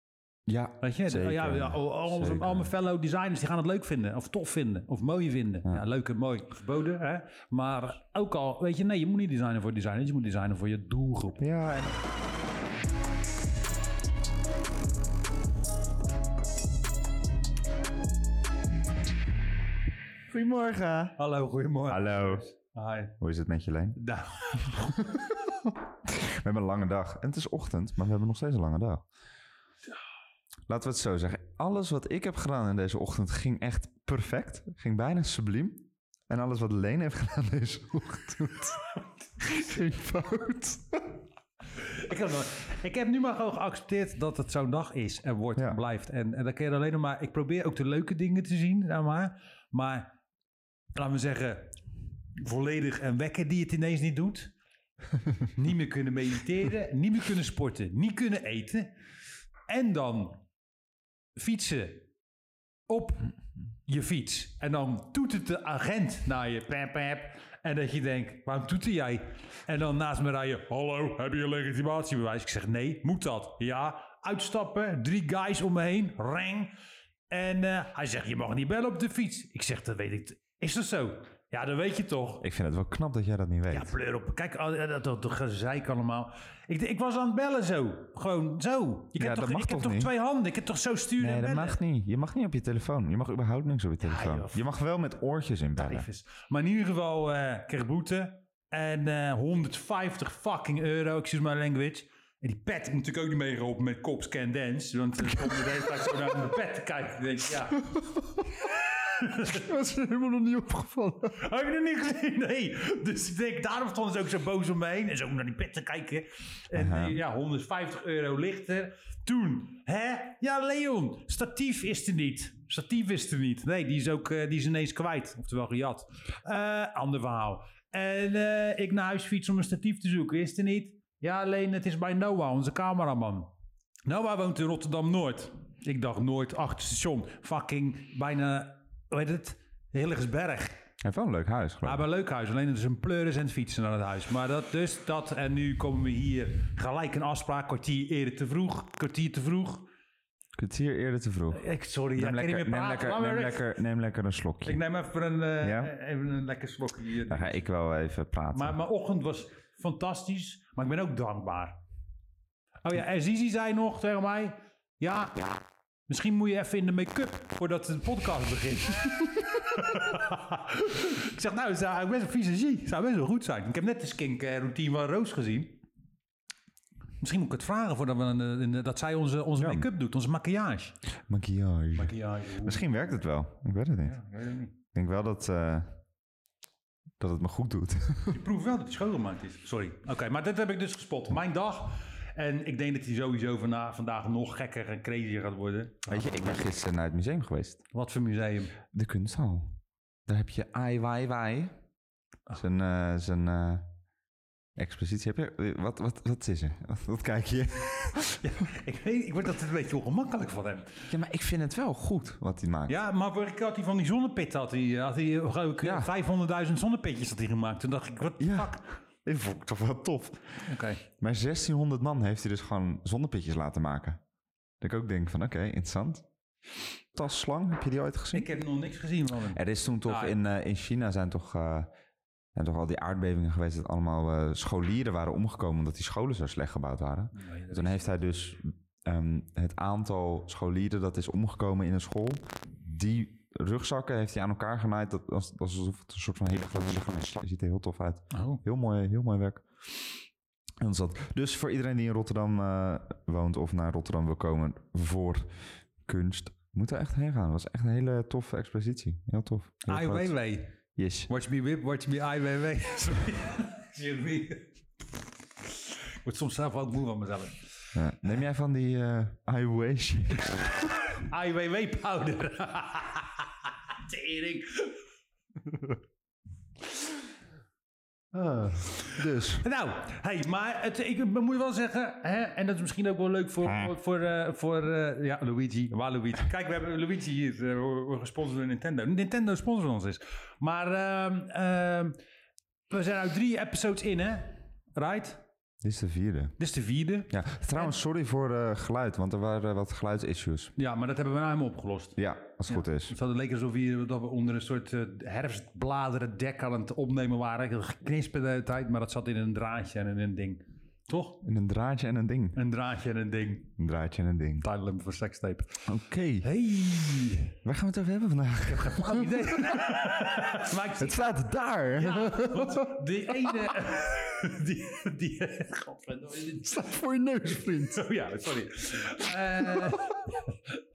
Ja, Weet je, oh zeker. ja, ja, al, al onze, Zeker. al mijn fellow designers die gaan het leuk vinden, of tof vinden, of mooi vinden. Ja, leuk en mooi geboden, hè? Maar ook al, weet je, nee, je moet niet designen voor designers, je moet designen voor je doelgroep. Ja, en- Goedemorgen. Hallo, goedemorgen. Hallo, Hi. hoe is het met je, Leen? Nou, We hebben een lange dag. En het is ochtend, maar we hebben nog steeds een lange dag. Laten we het zo zeggen. Alles wat ik heb gedaan in deze ochtend ging echt perfect. Ging bijna subliem. En alles wat Leen heeft gedaan deze ochtend ging fout. ik, heb nog- ik heb nu maar gewoon geaccepteerd dat het zo'n dag is en wordt Ja. en blijft. En, en dan kun je er alleen nog maar... Ik probeer ook de leuke dingen te zien, zeg maar. Maar, laten we zeggen, volledig en wekker die het ineens niet doet. niet meer kunnen mediteren, niet meer kunnen sporten, niet kunnen eten. En dan fietsen op je fiets. En dan toetert de agent naar je. Pep, pep. En dat je denkt, waarom toeter jij? En dan naast me rijden. Hallo, heb je een legitimatiebewijs? Ik zeg, nee, moet dat? Ja. Uitstappen, drie guys om me heen. Reng. En eh, hij zegt, je mag niet bellen op de fiets. Ik zeg, dat weet ik. t- Is dat zo? Ja, dat weet je toch? Ik vind het wel knap dat jij dat niet weet. Ja, pleur op. Kijk, al- dat, dat, dat gezeik allemaal. Ik, ik was aan het bellen zo. Gewoon zo. Ik Ja, heb dat toch, mag ik heb toch toch niet? twee handen. Ik heb toch zo sturen Nee, en dat bellen. mag niet. Je mag niet op je telefoon. Je mag überhaupt niks op je telefoon. joh. je mag wel met oortjes in bellen. Tyfus. Maar in ieder geval eh, ik kreeg boete. En eh, 150 fucking euro, excuse my language. En die pet moet natuurlijk ook niet meegeholpen met Cops Can Dance. Want dan komt de hele tijd zo naar mijn pet te kijken. Ik denk, ja, Dat is helemaal nog niet opgevallen. heb je nog niet gezien? Nee. Dus ik denk, daarom stonden ze ook zo boos om me heen. En zo naar die pet te kijken. En Aha. eh, ja, 150 euro lichter. Toen, hè? Ja, Leon, statief is er niet. Statief is er niet. Nee, die is ook eh, die is ineens kwijt. Oftewel gejat. Eh, ander verhaal. En eh, ik naar huis fiets om een statief te zoeken. Is er niet? Ja, alleen het is bij Noah, onze cameraman. Noah woont in Rotterdam-Noord. Ik dacht Noord, achter station. Fucking bijna, hoe heet het? Hilligersberg. Hij heeft wel een leuk huis, Ja, geloof ik. maar leuk huis. Alleen het is Ah, een pleuris en het fietsen naar het huis. Maar dat, dus dat. En nu komen we hier gelijk een afspraak. Kwartier eerder te vroeg. Kwartier te vroeg. Kwartier eerder te vroeg. Ik, sorry, ja, Neem ik kan niet meer praten. lekker, neem, lekker, Laat me neem, rust. lekker, neem lekker een slokje. Ik neem even een, eh, Ja? even een lekker slokje. hier. Dan ga ik wel even praten. Maar mijn ochtend was fantastisch. Maar ik ben ook dankbaar. Oh ja, en Zizi zei nog tegen mij... Ja, misschien moet je even in de make-up voordat de podcast begint. ik zeg, nou, het zou eigenlijk best een visagie. Het zou best wel goed zijn. Ik heb net de skincare-routine van Roos gezien. Misschien moet ik het vragen voordat we, een- een- dat zij onze, onze Ja. make-up doet, onze maquillage. Maquillage. Maquillage. Misschien werkt het wel. Ik weet het niet. Ik denk wel dat, eh, dat het me goed doet. Ik proef wel dat hij schoongemaakt is. Sorry. Oké, maar dit heb ik dus gespot. Mijn dag. En ik denk dat hij sowieso vana- vandaag nog gekker en crazier gaat worden. Weet je, ik ben gisteren naar het museum geweest. Wat voor museum? De kunsthal. Daar heb je Ai Weiwei. Zijn, eh, zijn eh, expositie. Heb je, eh, wat, wat, wat is er? Wat, wat kijk je? Ik, weet, ik word altijd een beetje ongemakkelijk van hem. Ja, maar ik vind het wel goed wat hij maakt. Ja, maar vorige keer had hij van die zonnepit, had hij, had hij eh, geloof ik, Ja. 500.000 zonnepitjes had hij gemaakt. Toen dacht ik, wat de Ja. fuck? Dit vond ik toch wel tof. Oké. Maar 1600 man heeft hij dus gewoon zonnepitjes laten maken. Dat ik ook denk van, oké, interessant. Tasslang, heb je die ooit gezien? Ik heb nog niks gezien van hem. Er is toen toch Nou, in, eh, in China zijn toch, eh, zijn toch al die aardbevingen geweest... dat allemaal eh, scholieren waren omgekomen... omdat die scholen zo slecht gebouwd waren. Nee, dat Toen is- heeft hij dus ehm, het aantal scholieren dat is omgekomen in een school... die rugzakken heeft hij aan elkaar genaaid... Dat, als, alsof het een soort van hele grote zak is. Ziet er heel tof uit. Oh. Heel mooi, heel mooi werk. En dat is dat. Dus voor iedereen die in Rotterdam eh, woont of naar Rotterdam wil komen voor kunst, moet er echt heen gaan. Dat was echt een hele toffe expositie. Heel tof. Heel Ai groot. Weiwei. Yes. Watch me whip, watch me Ai Weiwei. Sorry. Excuse me. Ik word soms zelf ook moe van mezelf. Ja. Neem jij van die eh I wish? IWW powder. Tering. dus. Nou, hey, maar het, ik moet wel zeggen, hè, en dat is misschien ook wel leuk voor, Ah. voor, eh, voor eh, ja, Luigi. Waar Luigi? Kijk, we hebben Luigi hier, eh, we we gesponsord door Nintendo. Nintendo sponsort ons dus. is. Maar ehm, ehm, we zijn uit drie episodes in, hè? Right? Dit is de vierde. Dit is de vierde. Ja, trouwens, sorry voor eh, geluid, want er waren wat geluidsissues. Ja, maar dat hebben we nou helemaal opgelost. Ja, als het goed is. Het had leek alsof hier, dat we onder een soort eh, herfstbladeren dek aan het opnemen waren. Heel Geknispt de hele tijd, maar dat zat in een draadje en in een ding. Toch? En een draadje en een ding. Een draadje en een ding. Een draadje en een ding. Title hem voor sekstape. Oké, Hey, waar gaan we het over hebben vandaag? flauw idee. maar ik zie Het staat daar. want die ene... die, die, godverdomme. Het staat voor je neus, vriend. Oh ja, sorry. Eh,